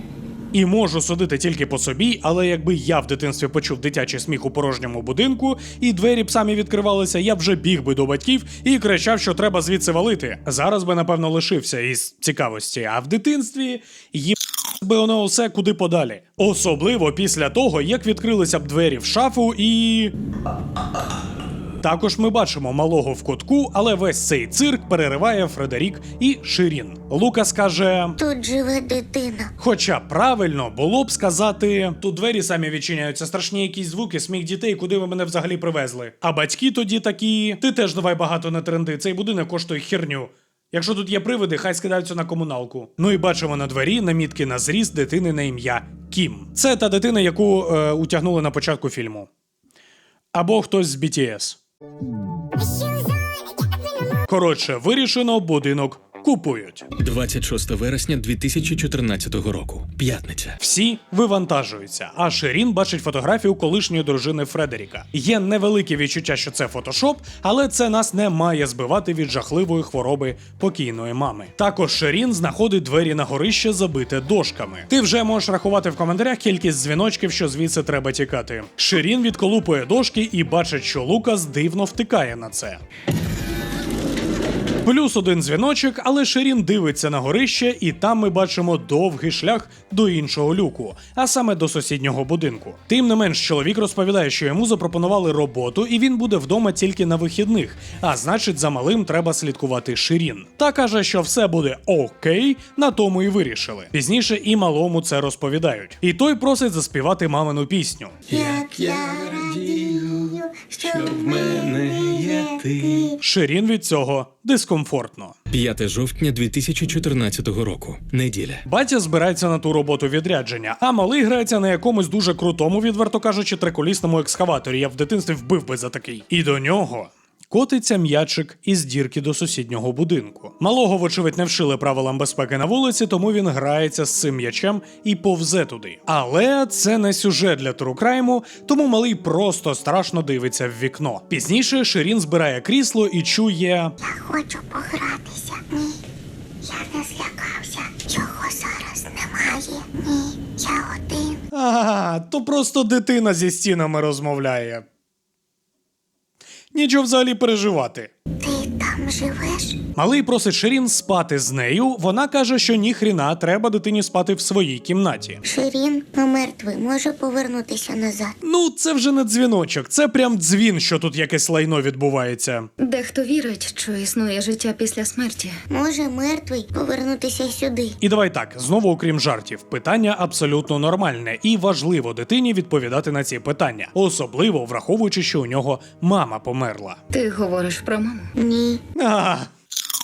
І можу судити тільки по собі, але якби я в дитинстві почув дитячий сміх у порожньому будинку, і двері б самі відкривалися, я вже біг би до батьків і кричав, що треба звідси валити. Зараз би, напевно, лишився із цікавості, а в дитинстві є би воно усе куди подалі. Особливо після того, як відкрилися б двері в шафу і. Також ми бачимо малого в кутку, але весь цей цирк перериває Фредерік і Ширін. Лукас каже. Тут живе дитина. Хоча правильно було б сказати, тут двері самі відчиняються, страшні якісь звуки, сміх дітей, куди ви мене взагалі привезли. А батьки тоді такі, ти теж давай багато не тренди, цей будинок коштує херню. Якщо тут є привиди, хай скидаються на комуналку. Ну і бачимо на двері намітки на зріст дитини на ім'я Кім. Це та дитина, яку е, утягнули на початку фільму. Або хтось з BTS. Коротше, вирішено, будинок купують. 26 вересня 2014 року. П'ятниця. Всі вивантажуються, а Ширін бачить фотографію колишньої дружини Фредеріка. Є невелике відчуття, що це фотошоп, але це нас не має збивати від жахливої хвороби покійної мами. Також Ширін знаходить двері на горище, забите дошками. Ти вже можеш рахувати в коментарях кількість дзвіночків, що звідси треба тікати. Ширін відколупує дошки і бачить, що Лукас дивно втикає на це. Плюс один дзвіночок, але Ширін дивиться на горище, і там ми бачимо довгий шлях до іншого люку, а саме до сусіднього будинку. Тим не менш, чоловік розповідає, що йому запропонували роботу, і він буде вдома тільки на вихідних. А значить, за малим треба слідкувати Ширін. Та каже, що все буде окей, на тому і вирішили. Пізніше і малому це розповідають. І той просить заспівати мамину пісню. Як я радію, що в мене є ти. Ширін від цього дискомфортно. 5 жовтня 2014 року. Неділя. Батя збирається на ту роботу відрядження, а малий грається на якомусь дуже крутому, відверто кажучи, триколісному екскаваторі. Я в дитинстві вбив би за такий. І до нього. Котиться м'ячик із дірки до сусіднього будинку. Малого, вочевидь, не вшили правилам безпеки на вулиці, тому він грається з цим м'ячем і повзе туди. Але це не сюжет для турукрайму, тому малий просто страшно дивиться в вікно. Пізніше Ширін збирає крісло і чує. Я хочу погратися. Ні. Я не злякався. Його зараз немає. Ні. Я один. А, то просто дитина зі стінами розмовляє. Нічого взагалі переживати. Ти там живеш? Малий просить Ширін спати з нею. Вона каже, що ніхріна треба дитині спати в своїй кімнаті. Ширін мертвий, може повернутися назад. Ну, це вже не дзвіночок, це прям дзвін, що тут якесь лайно відбувається. Дехто вірить, що існує життя після смерті. Може мертвий повернутися сюди. І давай так, знову окрім жартів, питання абсолютно нормальне і важливо дитині відповідати на ці питання, особливо враховуючи, що у нього мама померла. Ти говориш про маму. Ні. А,